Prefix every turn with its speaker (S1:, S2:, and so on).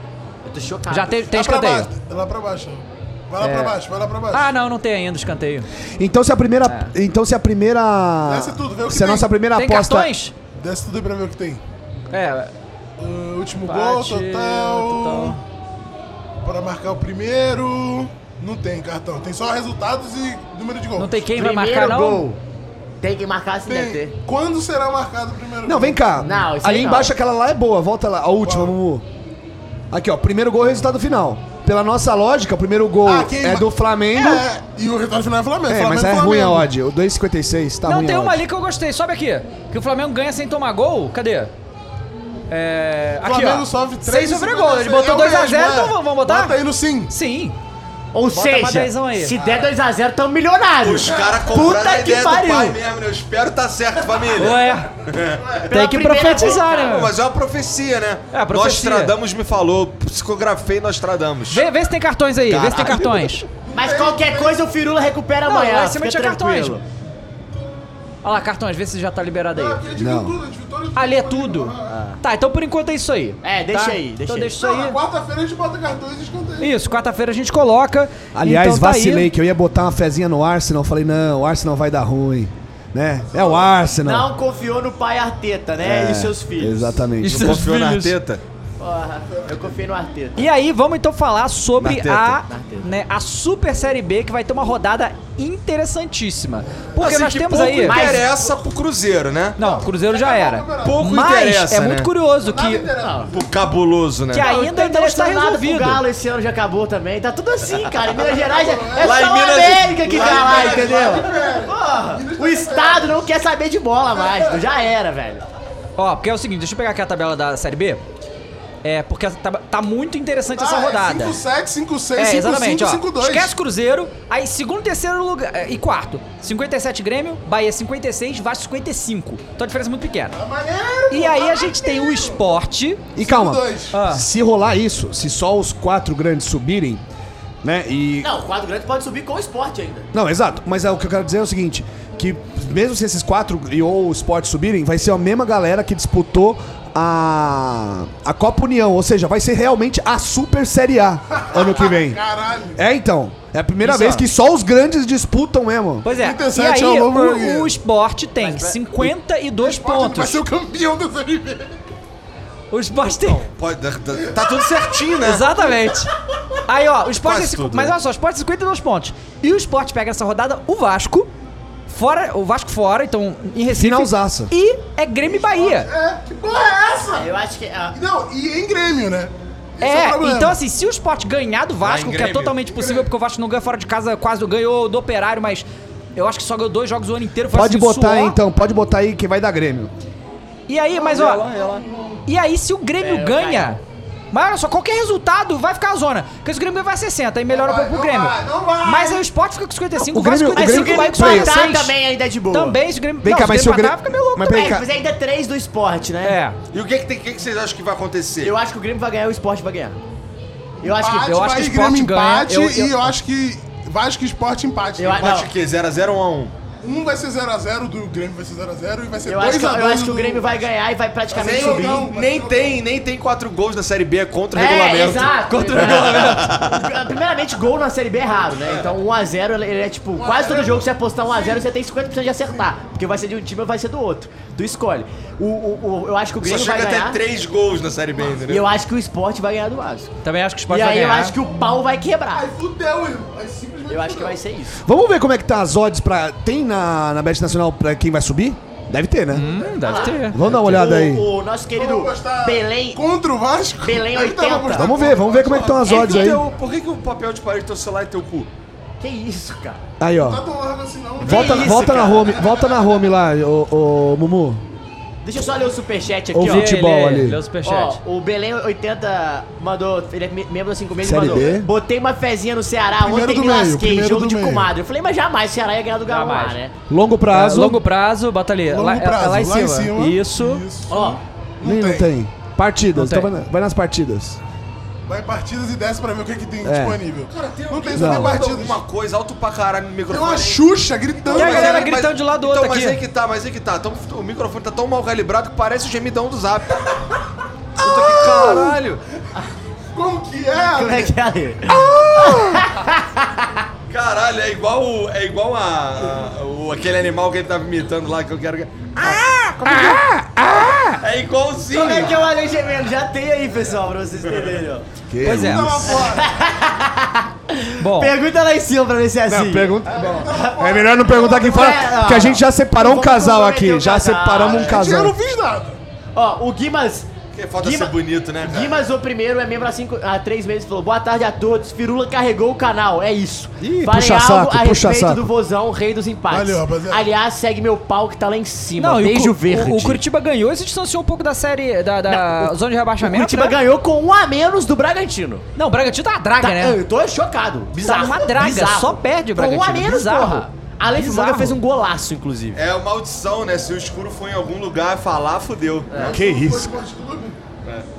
S1: tô chocado.
S2: Já teve, tem
S3: lá Tá. pra
S2: escanteio?
S3: baixo. Lá pra baixo. Vai lá pra baixo, vai lá pra baixo.
S2: É. Ah, não, não tem ainda escanteio.
S4: Então se a primeira. Então se a primeira.
S3: Desce tudo, vê o que
S4: se a
S3: tem.
S4: nossa primeira
S2: Tem
S4: aposta.
S2: cartões?
S3: Desce tudo aí pra ver o que tem.
S2: É,
S3: Uh, último gol,
S2: empate,
S3: total. Para marcar o primeiro. Não tem cartão. Tem só resultados e número de gol.
S2: Não tem quem vai
S1: Primeiro
S2: marcar, não?
S1: gol. Tem que marcar, se deve
S3: Tem.
S1: ter.
S3: Quando será marcado o primeiro
S4: Não,
S3: gol?
S4: vem cá.
S1: Não, isso aí
S4: Ali
S1: não.
S4: embaixo aquela lá é boa. Volta lá. A última, Mumu. Aqui, ó. Primeiro gol, resultado final. Pela nossa lógica, o primeiro gol
S3: Ah, quem
S4: é
S3: ma-
S4: do Flamengo. É,
S3: É, e o retorno final é Flamengo. Flamengo,
S4: mas é
S3: Flamengo.
S4: ruim a odd. O 2,56 tá
S2: não,
S4: ruim
S2: tem
S4: a
S2: uma
S4: odd.
S2: ali que eu gostei. Sobe aqui. Que o Flamengo ganha sem tomar gol. Cadê? É. Aqui,
S3: Flamengo
S2: ó.
S3: sofre 3.
S2: Sem sofrer gol. Ele
S3: É
S2: botou 2x0, então vamos vamos botar?
S3: Bota aí no sim.
S2: Sim.
S1: Ou
S2: pra dezão aí.
S1: seja, se der 2x0, tamo milionário.
S5: Os caras compraram a
S2: que
S5: ideia do
S2: pariu.
S5: pai mesmo, né? Eu espero tá certo, família.
S2: Ué. tem que
S1: primeira
S2: profetizar,
S1: vez,
S2: né?
S1: cara.
S5: Não,
S2: meu?
S5: mas é uma profecia, né?
S2: É, a profecia.
S5: Nostradamus me falou, psicografei Nostradamus.
S2: Vê, vê se tem cartões aí. Vê se tem cartões.
S1: Mas qualquer coisa o Firula recupera
S2: Não,
S1: amanhã.
S2: lá em cima
S1: é, fica
S2: tinha cartões.
S1: tranquilo.
S2: Olha lá, cartões. Vê se já tá liberado aí.
S3: Ele dividiu
S4: Não.
S3: tudo, ele dividiu todos os
S2: Ali é
S3: gols.
S2: tudo. Tá, então por enquanto é isso aí.
S1: É, deixa
S2: tá?
S1: aí, deixa
S2: então
S1: aí.
S2: deixa isso
S3: Não, na
S2: aí.
S3: quarta-feira a gente bota cartões e escanteio.
S2: Isso, quarta-feira a gente coloca.
S4: Aliás,
S2: Então tá aí.
S4: vacilei que eu ia botar uma fezinha no Arsenal. Falei, não, o Arsenal vai dar ruim. Né? É o Arsenal.
S1: Não confiou no pai Arteta, né?
S4: É,
S1: e seus filhos.
S4: Exatamente.
S2: Isso.
S5: Confiou na
S2: Filhos.
S5: Arteta?
S1: Porra, eu confiei no Arteta.
S2: E aí, vamos então falar sobre
S5: Arteta.
S2: a,
S1: Arteta.
S2: né, a Super Série B, que vai ter uma rodada interessantíssima. Porque
S5: Assim,
S2: nós
S5: que
S2: temos
S5: pouco
S2: aí.
S5: interessa pro Cruzeiro, né?
S2: Não, o Cruzeiro já era.
S5: Pouco
S2: Mas
S5: interessa,
S2: é
S5: né?
S2: muito curioso
S3: Nada
S2: que.
S3: interessa.
S5: Pro cabuloso, né?
S2: Que aí- ainda não está
S1: interessando então tá nada pro
S2: resolvido.
S1: Galo esse ano já acabou também. Tá tudo assim, cara. Em Minas Gerais é, é
S5: Lá em
S1: só
S5: Minas-
S1: a América que
S5: lá
S1: tá
S5: em
S1: lá,
S5: Minas-
S1: entendeu?
S5: lá em
S1: Porra, o Estado não quer saber de bola mais. Já era, velho.
S2: Ó, porque é o seguinte, deixa eu pegar aqui a tabela da Série B. É, porque tá, tá muito interessante essa
S3: Ah,
S2: rodada.
S3: É 5-7, 5-6,
S2: É, exatamente,
S3: 5-5,
S2: ó.
S3: 5-2.
S2: Esquece Cruzeiro, aí segundo, terceiro lugar é, e quarto. 57 Grêmio, Bahia 56, Vasco 55. Então a diferença é muito pequena.
S3: Ah, Maneiro,
S2: E aí a gente
S3: né?
S2: tem o esporte.
S4: E calma.
S3: 5-2.
S2: Ah,
S4: Se rolar isso, se só os quatro grandes subirem, né? E.
S1: Não, o quadro grande pode subir com o esporte ainda.
S4: Não, exato. Mas é, o que eu quero dizer é o seguinte: que mesmo se esses quatro e ou o Sport subirem, vai ser a mesma galera que disputou a, a Copa União. Ou seja, vai ser realmente a Super Série A ano que vem.
S3: Caralho.
S4: É então. É a primeira
S2: Isso,
S4: vez
S2: ó.
S4: que só os grandes disputam mesmo.
S2: pois é. E
S3: 37
S2: aí
S3: all over again.
S2: o, o esporte tem 52
S3: Vai
S2: pontos.
S3: ser o campeão da Série B.
S2: O esporte tem.
S5: Pode- tá- tá- tá tudo certinho, né?
S2: Exatamente. Aí, ó, o Sport.
S5: Quase
S2: tem cinco-
S5: tudo.
S2: Mas olha só, o Sport tem 52 pontos. E o Sport pega essa rodada o Vasco. Fora, o Vasco fora, então em Recife.
S4: Finalzaça.
S2: E é Grêmio e Bahia.
S3: É, que porra é essa?
S1: Eu acho que. ah,
S3: Não, e em Grêmio, né? Esse
S2: É,
S3: o problema.
S2: então assim, se o Sport ganhar do Vasco,
S5: em
S2: que é
S5: Grêmio.
S2: totalmente possível, porque o Vasco não ganha fora de casa, quase ganhou do Operário, mas eu acho que só ganhou dois jogos o ano inteiro. foi,
S4: Pode
S2: assim,
S4: botar aí
S2: suor.
S4: então, pode botar aí que vai dar Grêmio.
S2: E aí, mas ó, e aí se o Grêmio
S1: É, eu
S2: ganha, mas olha só, qualquer resultado vai ficar a zona, porque se o Grêmio ganhar vai 60, aí melhora um pouco pro
S3: não
S2: Grêmio.
S3: vai, não vai.
S2: Mas aí o Sport fica com 55,
S4: O Grêmio-
S2: Vasco
S4: o
S1: Mas se o
S2: 55,
S1: Grêmio
S2: Bahia com
S1: empatar
S2: 46.
S1: também ainda é de boa.
S2: Também, se o Grêmio...
S4: Vem cá, mas se o
S2: empatar,
S4: Grêmio-
S2: fica meio louco
S4: mas
S2: também.
S4: vem cá.
S1: Mas ainda é três do esporte, né?
S2: É,
S5: E o que, que, tem, o que, que vocês acham que vai acontecer?
S1: Eu acho que o Grêmio vai ganhar, o esporte vai ganhar. Eu acho que.
S3: Empate,
S2: eu acho que o
S3: Bahia e
S2: Sport
S3: Grêmio
S2: ganha.
S3: empate
S2: Eu-
S3: e
S2: eu-
S3: eu acho que Vasco e Sport empate.
S1: Eu a-
S5: Empate o quê? 0x0 ou 1x1?
S3: Um vai ser 0x0, do Grêmio vai ser 0x0 e vai ser 2x2.
S1: Eu acho, que, eu acho que o Grêmio vai ganhar e vai praticamente
S3: Mas eu
S1: subir.
S3: não-
S5: Nem tem, nem tem 4 gols na Série B, é contra o regulamento.
S1: exato.
S5: Contra o
S1: É.
S5: regulamento.
S1: Primeiramente, gol na Série B é raro, né? Então 1x0 ele ele é tipo,
S5: Um
S1: quase todo jogo que você apostar 1x0, você tem 50% de acertar. Porque vai ser de um time ou vai ser do outro. Tu escolhe. O, o- o- eu acho que o
S5: Só
S1: Grêmio vai
S5: chega até né?
S1: ganhar.
S5: 3 gols na Série B,
S1: E
S5: entendeu?
S1: eu acho que o esporte vai ganhar do Vasco.
S2: também acho que o Sport
S1: e
S2: vai
S1: aí
S2: ganhar.
S1: eu acho que o pau vai quebrar.
S3: Aí fudeu, irmão. Aí simplesmente
S1: Eu acho que
S3: fudeu.
S1: vai ser isso.
S4: Vamos ver como é que tá as odds pra. Tem na, na Bet Nacional pra quem vai subir? Deve ter, né?
S2: Hum, deve ter.
S4: Vamos dar uma olhada aí.
S1: O, o nosso querido
S3: Vamos apostar
S1: Belém.
S3: Contra o Vasco?
S1: Belém
S3: Ele tava
S1: 80.
S3: apostando
S4: Vamos ver, vamos ver como é que estão as
S1: É
S4: odds
S1: que
S4: aí.
S5: Teu- por que, que o papel de parede do teu celular é teu cu?
S1: Que isso, cara?
S4: Aí,
S3: Não tá
S4: ó.
S3: tão largo assim, não.
S4: Volta,
S1: isso,
S4: volta na
S1: cara?
S4: home, volta na home lá, ô, ô, Mumu.
S1: Deixa eu só ler o superchat aqui,
S4: Ouvi
S1: ó.
S4: o futebol ali.
S2: Lê o superchat.
S1: Ó, o Belém 80 mandou, ele é me- membro há 5 meses,
S4: Série
S1: mandou.
S4: B.
S1: Botei uma fezinha no Ceará,
S3: Primeiro
S1: ontem
S3: do
S1: me
S3: meio,
S1: lasquei,
S3: primeiro
S1: jogo
S3: do
S1: de
S3: meio.
S1: comadre. Eu falei, mas jamais o Ceará ia ganhar do Galo lá,
S2: Jamais.
S1: né?
S4: É, Longo prazo.
S2: É, Longo prazo, bota ali.
S3: Longo
S2: lá, é- é
S3: prazo,
S2: lá, em cima. Isso.
S1: Ó,
S4: Ih, não tem. Partidas,
S2: Não
S4: então
S2: tem.
S4: vai na- vai nas partidas.
S3: Vai partidas e desce pra ver o que, é que tem
S4: É.
S3: disponível. Cara, tem não tem
S4: Não.
S3: só tem partidas.
S5: Alguma coisa, alto pra caralho no
S3: Tem
S5: microfone.
S3: uma
S5: aí.
S3: Xuxa gritando.
S2: E a
S3: né?
S2: galera
S5: Então, mas-
S2: gritando de um lado do
S5: então,
S2: outro
S5: Mas
S2: aqui.
S5: aí que tá, mas aí que tá. Tão- o microfone tá tão mal calibrado que parece o gemidão do zap. Puta que caralho.
S3: Como que é? Ale?
S1: Como é que é ali?
S5: Caralho, é igual, o- é igual a, a- o, aquele animal que ele tava imitando lá que eu quero. Ah! Como é que é? É igualzinho.
S1: Como é que é o alien gemendo? Já tem aí, pessoal, pra vocês entenderem, ó.
S2: Pois é. Bom,
S1: Pergunta lá em cima pra ver se é assim.
S4: Pergunta. É melhor não perguntar quem
S1: É,
S4: fala,
S1: não.
S4: que a gente já separou um
S1: Vamos
S4: casal
S1: comprometer
S4: aqui.
S1: o
S4: Já
S1: casal,
S4: separamos um
S1: né?
S3: Eu não
S4: casal.
S3: fiz nada.
S1: Ó, o Guimas.
S5: Porque falta
S1: Guima-
S5: ser bonito, né, cara?
S1: Guimas, o primeiro, é membro há, cinco, há três meses, falou boa tarde a todos. Firula carregou o canal, é isso.
S4: Ih,
S1: Falem
S4: puxa
S1: algo
S4: saco,
S1: a
S4: puxa
S1: respeito
S4: saco.
S1: do Vozão, rei dos empates.
S3: Valeu, rapaziada.
S1: Aliás, segue meu pau que tá lá em cima.
S2: não, e
S1: Beijo
S2: o, Cu-
S1: verde.
S2: O, o Curitiba ganhou e se distanciou um pouco da série, da, da zona de rebaixamento.
S1: Curitiba
S2: né?
S1: ganhou com um a menos do Bragantino.
S2: Não, o Bragantino tá uma draga,
S1: Tá-
S2: né?
S1: Eu tô chocado. Bizarro.
S2: uma draga,
S1: bizarro.
S2: só perde o
S1: Com um a
S2: Bragantino,
S1: menos,
S2: bizarro.
S1: porra. Alex
S2: Bizarro.
S1: Manga fez um golaço, inclusive.
S5: É uma maldição, né? Se o escuro for em algum lugar falar, fudeu.
S4: Que isso?